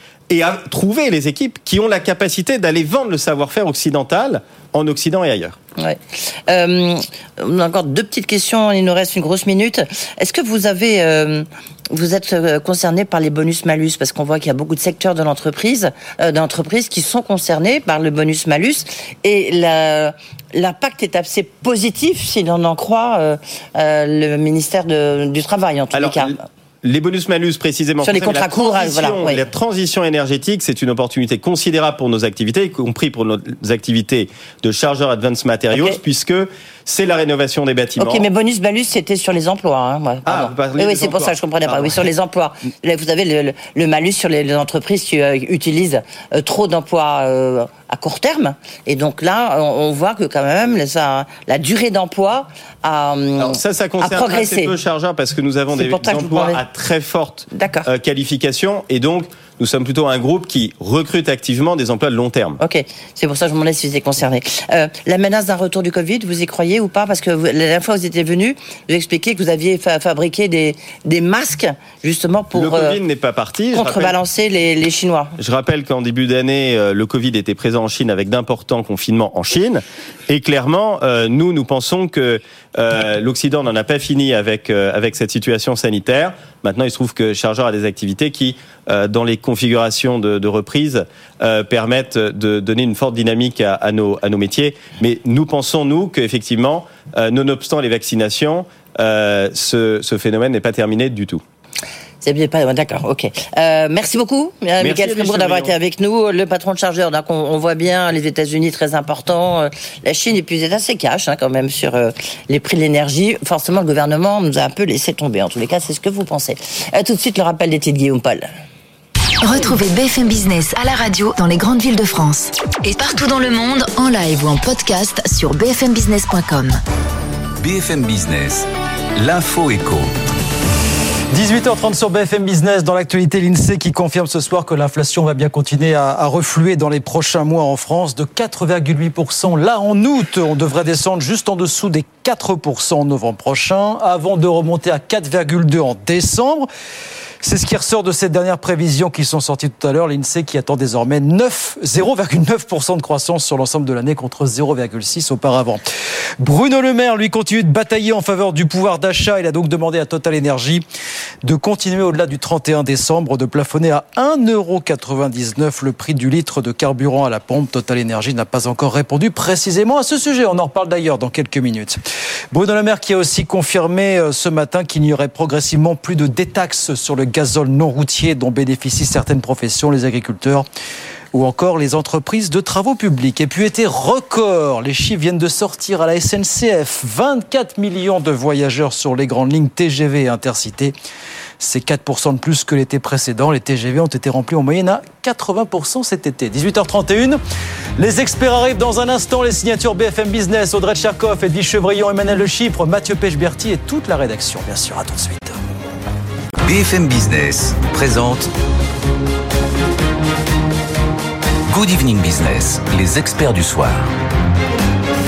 et à trouver les équipes qui ont la capacité d'aller vendre le savoir-faire occidental en Occident et ailleurs. Ouais. Euh, on a encore deux petites questions, il nous reste une grosse minute. Est-ce que vous avez, euh, vous êtes euh, concerné par les bonus-malus? Parce qu'on voit qu'il y a beaucoup de secteurs de l'entreprise, euh, d'entreprises qui sont concernés par le bonus-malus. Et l'impact est assez positif, si l'on en croit le ministère de- du Travail, en tous Alors, les cas. Les bonus-malus précisément. Sur les contrats courts, voilà, la transition énergétique, c'est une opportunité considérable pour nos activités, y compris pour nos activités de chargeurs Advanced Materials, puisque c'est la rénovation des bâtiments. Ok, mais bonus balus, c'était sur les emplois. Hein, moi. Ah, vous oui, c'est pour ça que je comprenais pas. Pardon. Oui, sur les emplois. Là, vous avez le, le- le malus sur les, les entreprises qui euh, utilisent euh, trop d'emplois euh, à court terme. Et donc là, on, voit que quand même, ça, la durée d'emploi a, hum, Alors ça, ça a concerne assez progressé. peu chargeurs parce que nous avons des emplois à très forte euh, qualification et donc nous sommes plutôt un groupe qui recrute activement des emplois de long terme. Ok, c'est pour ça que je me demandais si vous étiez concerné. Euh, la menace d'un retour du Covid, vous y croyez ou pas? Parce que vous- la dernière fois que vous étiez venu, vous expliquiez que vous aviez fa- fabriqué des, des masques justement pour Le Covid euh, n'est pas parti. Contrebalancer les, les Chinois. Je rappelle qu'en début d'année, euh, le Covid était présent en Chine avec d'importants confinements en Chine. Et clairement, nous, nous pensons que l'Occident n'en a pas fini avec, avec cette situation sanitaire. Maintenant, il se trouve que Chargeur a des activités qui, euh, dans les configurations de, reprise, euh, permettent de donner une forte dynamique à, nos, à nos métiers. Mais nous pensons, nous, qu'effectivement, euh, nonobstant les vaccinations, ce, ce phénomène n'est pas terminé du tout. C'est bien pas d'accord, ok. Euh, merci beaucoup, euh, Merci, Michael Fribourg, d'avoir été avec nous. Le patron de chargeur, donc on, on voit bien les États-Unis très importants, euh, la Chine et puis êtes assez cash hein, quand même sur euh, les prix de l'énergie. Forcément, le gouvernement nous a un peu laissé tomber. En tous les cas, c'est ce que vous pensez. Euh, tout de suite, le rappel des titres Guillaume Paul. Retrouvez BFM Business à la radio dans les grandes villes de France et partout dans le monde en live ou en podcast sur bfmbusiness.com. BFM Business, l'info éco. 18h30 sur BFM Business. Dans l'actualité, l'INSEE qui confirme ce soir que l'inflation va bien continuer à, refluer dans les prochains mois en France de 4,8%. Là, en août, on devrait descendre juste en dessous des 4% en novembre prochain, avant de remonter à 4,2% en décembre. C'est ce qui ressort de ces dernières prévisions qui sont sorties tout à l'heure. L'INSEE qui attend désormais 9 0,9% de croissance sur l'ensemble de l'année contre 0,6 auparavant. Bruno Le Maire, lui, continue de batailler en faveur du pouvoir d'achat. Il a donc demandé à Total Energy de continuer au-delà du 31 décembre, de plafonner à 1,99€ le prix du litre de carburant à la pompe. Total Energy n'a pas encore répondu précisément à ce sujet. On en reparle d'ailleurs dans quelques minutes. Bruno Le Maire qui a aussi confirmé euh, ce matin qu'il n'y aurait progressivement plus de détaxes sur le gazole non routier dont bénéficient certaines professions, les agriculteurs ou encore les entreprises de travaux publics. Et puis été record, les chiffres viennent de sortir à la SNCF. 24 millions de voyageurs sur les grandes lignes TGV et Intercités. C'est 4% de plus que l'été précédent. Les TGV ont été remplis en moyenne à 80% cet été. 18h31. Les experts arrivent dans un instant. Les signatures BFM Business, Audrey Tcherkov, Edwige Chevrillon, Emmanuel Le Chypre, Mathieu Pechberti et toute la rédaction, bien sûr. À tout de suite. BFM Business présente Good Evening Business, les experts du soir.